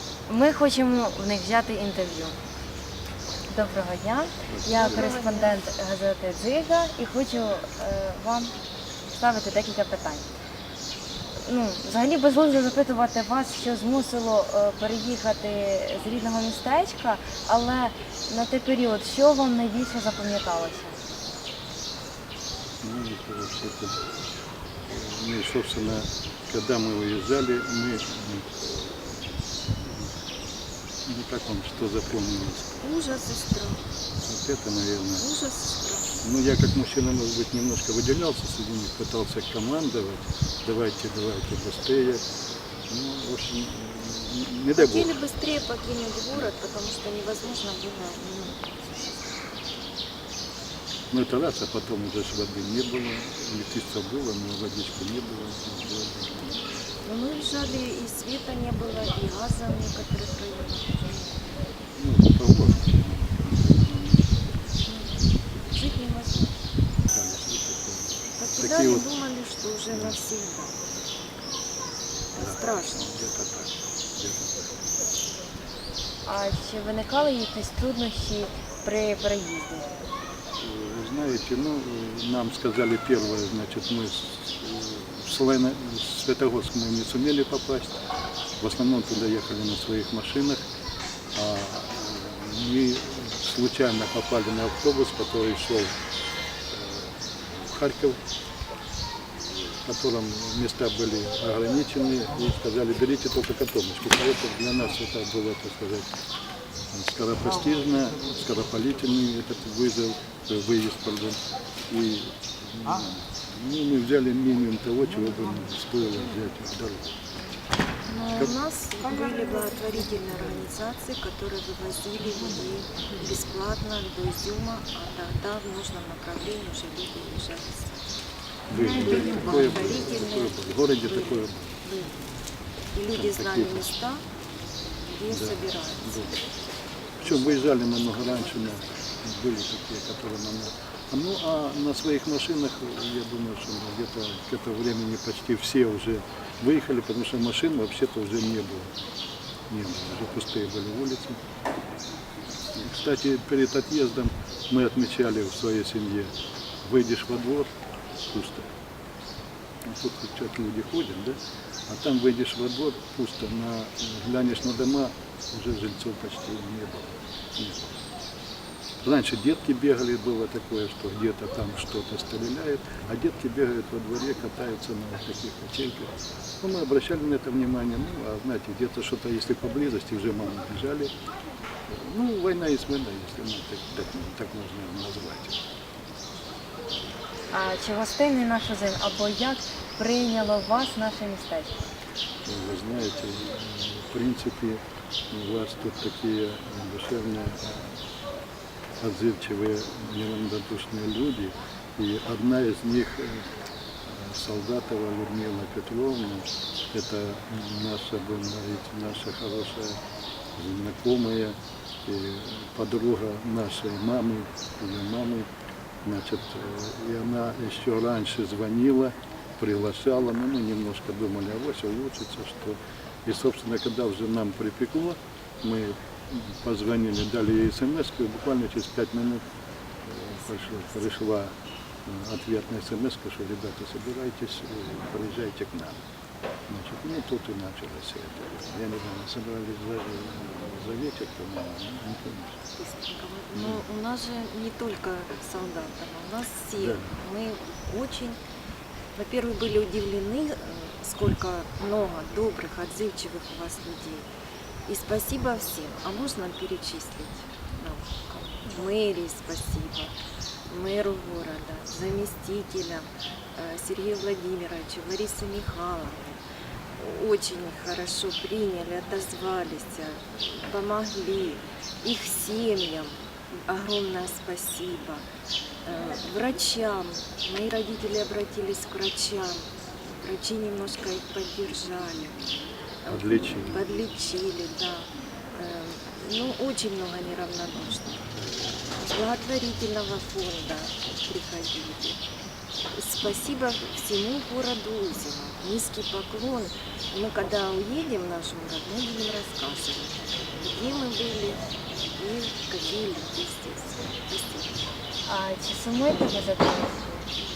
Ми хочемо в них взяти інтерв'ю. Доброго дня. Я кореспондент газети Дзига і хочу е, вам ставити декілька питань. Ну, взагалі безглуздо запитувати вас, що змусило е, переїхати з рідного містечка, але на той період, що вам найбільше запам'яталося? Ну, вообще-то, ну, и, собственно, когда мы уезжали, мы, м, ну, как вам что запомнилось? Ужас и страх. Вот это, наверное. Ужас и страх. Ну, я как мужчина, может быть, немножко выделялся среди них, пытался командовать, давайте, давайте, быстрее. Ну, в общем, не дай бог. Хотели быстрее покинуть город, потому что невозможно было ну, Ну это раз, а потом уже воды не было, электричество было, но водичку не было. Но мы взяли и света не было, и газа в некоторых районах. Ну, это Волжске. Жить невозможно. Покидали, вот... думали, что уже да. навсегда. Да. Страшно. Где-то так. Где-то так. А чи виникали якісь труднощі при переїзді? Знаете, ну, нам сказали первое, значит, мы э, в Слэна- в Светогорск мы не сумели попасть. В основном туда ехали на своих машинах. А э, мы случайно попали на автобус, который шел э, в Харьков, в котором места были ограничены, и сказали, берите только котомочку. Поэтому для нас это было, так сказать, скоропостижно, скоропалительный этот вызов, э, выезд, пардон. И м, ну, мы взяли минимум того, чего бы стоило взять в дорогу. Но Как- у нас были благотворительные организации, которые вывозили людей бесплатно до Изюма, а тогда в нужном направлении уже люди уезжали Были такое было, благотворительные. такое было. В городе Были. такое было. Были. И люди знали места, где Да, собираются. да. Причем выезжали намного раньше, но были такие, которые нам... Ну, а на своих машинах, я думаю, что где-то к этому времени почти все уже выехали, потому что машин вообще-то уже не было. Не было, уже пустые были улицы. Кстати, перед отъездом мы отмечали в своей семье, выйдешь во двор, пусто. Ну, тут что-то люди ходят, да? А там выйдешь во двор, пусто. На, глянешь на дома, уже жильцов почти не было. Не было. Раньше детки бегали, было такое, что где-то там что-то стреляет, а детки бегают во дворе, катаются на вот таких качельках. Ну, мы обращали на это внимание, ну, а знаете, где-то что-то, если поблизости, уже мамы бежали. Ну, война есть война, если ну, так, так, так можно назвать. А чи гостинний наш узин або як прийняло вас наше містечко? Вы знаете, в принципе, у вас тут такие душевные, отзывчивые, неравнодушные люди. И одна из них, э, Солдатова Людмила Петровна, это наша, будем говорить, наша хорошая знакомая и подруга нашей мамы, ее мамы. Значит, э, и она еще раньше звонила, приглашала, но мы немножко думали, а вот улучшится, что... И, собственно, когда уже нам припекло, мы позвонили, дали ей смс и буквально через пять минут э, пришло- пришла э, ответная смс что, ребята, собирайтесь, э, приезжайте к нам. Значит, ну, тут и началось это. Я не знаю, собрались за, за вечер, по-моему, не помню. Но Ну, у нас же не только солдаты, у нас все. Да. Мы очень, во-первых, были удивлены, сколько много добрых, отзывчивых у вас людей. И спасибо всем. А можно перечислить? нам? Мэрии спасибо, мэру города, заместителям, э, Сергею Владимировичу, Ларисе Михайловне. Очень хорошо приняли, отозвались, э, помогли их семьям. Огромное спасибо. Э, Врачам. Мои родители обратились к врачам. Врачи немножко их поддержали. Подлечили. Подлечили, да. Э, Ну, очень много неравнодушных. с благотворительного фонда приходили. Спасибо всему городу Узева. Низкий поклон. Мы когда уедем в наш город, мы будем рассказывать, где мы были и какие люди здесь. Спасибо. А ви за тим?